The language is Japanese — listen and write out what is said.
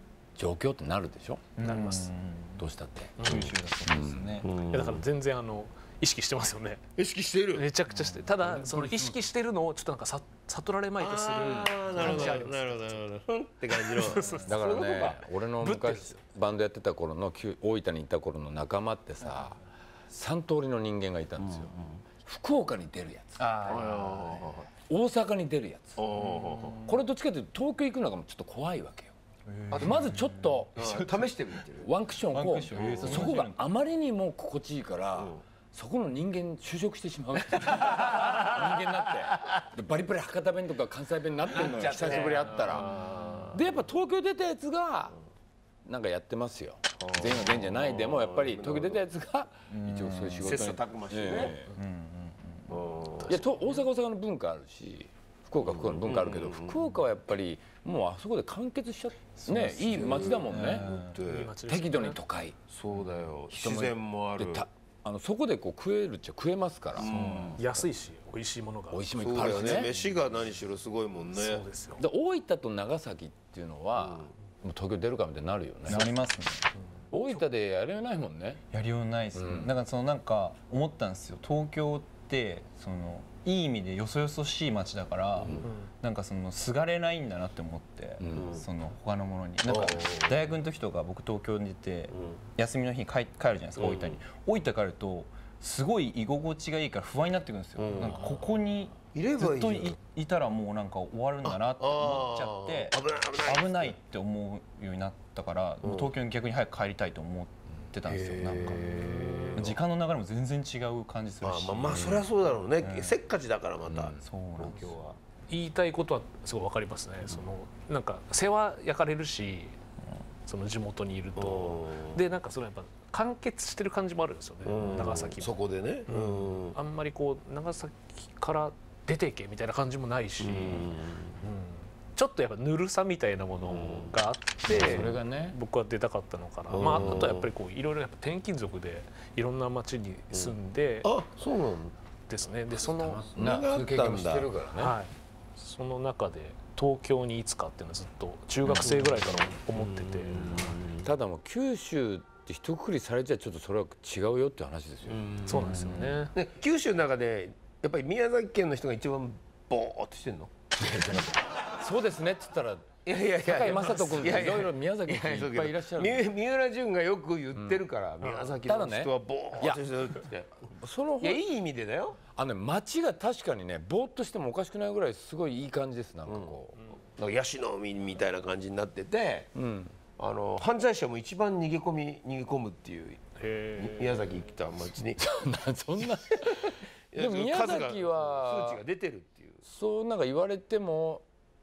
上京ってなるでしょ？なります、どうしたって、九州だそうですね、いやだから全然あの意識してますよね。意識してる。めちゃくちゃしてただその意識してるのをちょっとなんかさ悟られまいとするあーなるほど。感じありますなるほどなるほど。ふんって感じの。だからねか俺の昔バンドやってた頃の旧大分にいた頃の仲間ってさ3通りの人間がいたんですよ、福岡に出るやつ。あ大阪に出るやつ。これどっちかというと東京行くのがちょっと怖いわけよ。あまずちょっと試してみてる。ワンクッション。をこう。そこがあまりにも心地いいから、そこの人間就職してしまう。人間になって。でバリバリ博多弁とか関西弁になってるのよ。久しぶり会ったら。でやっぱ東京出たやつがなんかやってますよ。全員が全員じゃない。でもやっぱり東京出たやつが一応そういう仕事に。切磋琢磨してね。ええ。いやと大阪大阪の文化あるし福岡は福岡の文化あるけど福岡はやっぱりもうあそこで完結しちゃってね。いい街だもんね。適度に都会。そうだよ。自然もあるあのそこでこう食えるっちゃ食えますから。安いし美味しいものが。美味しいもそのいっぱいあるよね。飯が何しろすごいもんね。そうですよ。で大分と長崎っていうのは、もう東京出るかみたいになるよね。なりますね。大分でやれないもんね。やりようないですね、だからそのなんか思ったんですよ。東京ってそのいい意味でよそよそしい街だから、なんかそのすがれないんだなって思って、その他のものに。なんか大学の時とか僕東京にいて、休みの日に帰帰るじゃないですか大分に、大分帰るとすごい居心地がいいから不安になってくるんですよ、なんかここにずっといいたらもうなんか終わるんだなって思っちゃって危ない。って思うようになったから、東京に逆に早く帰りたいと思ってたんですよなんか。時間の流れも全然違う感じするし。まあまあまあそりゃそうだろうね。せっかちだからまたそうなんですよ。言いたいことはすごいわかりますね、そのなんか世話焼かれるし、その地元にいると、でなんかそれやっぱ完結してる感じもあるんですよね、長崎そもこでね。うん。あんまりこう長崎から出ていけみたいな感じもないし、うんちょっとやっぱぬるさみたいなものがあって、それがね。僕は出たかったのかな、まあ、あとはやっぱりこういろいろやっぱ転勤族でいろんな町に住んであそうなのですね。でその、な。そういう。経験もしてるからね、はい、その中で東京にいつかっていうのはずっと中学生ぐらいから思ってて、ただもう九州って一括りされちゃちょっとそれは違うよっていう話ですよ、そうなんですよね。で九州の中でやっぱり宮崎県の人が一番ボーっとしてんの？そうですねって言ったらいやいやいや堺雅人君いろいろ宮崎にいっぱいいらっしゃる三三浦淳がよく言ってるから、宮崎のただね人はボーっとしてるって。そのいやいい意味でだよ。あのね街が確かにねぼーっとしてもおかしくないぐらいすごいいい感じですなんかこう、なんかヤシの実みたいな感じになってて、ん。あの犯罪者も一番逃げ込み逃げ込むっていうへ宮崎に来た町に。な そんな。でも宮崎は数値が出てるっていう。そうなんか言われても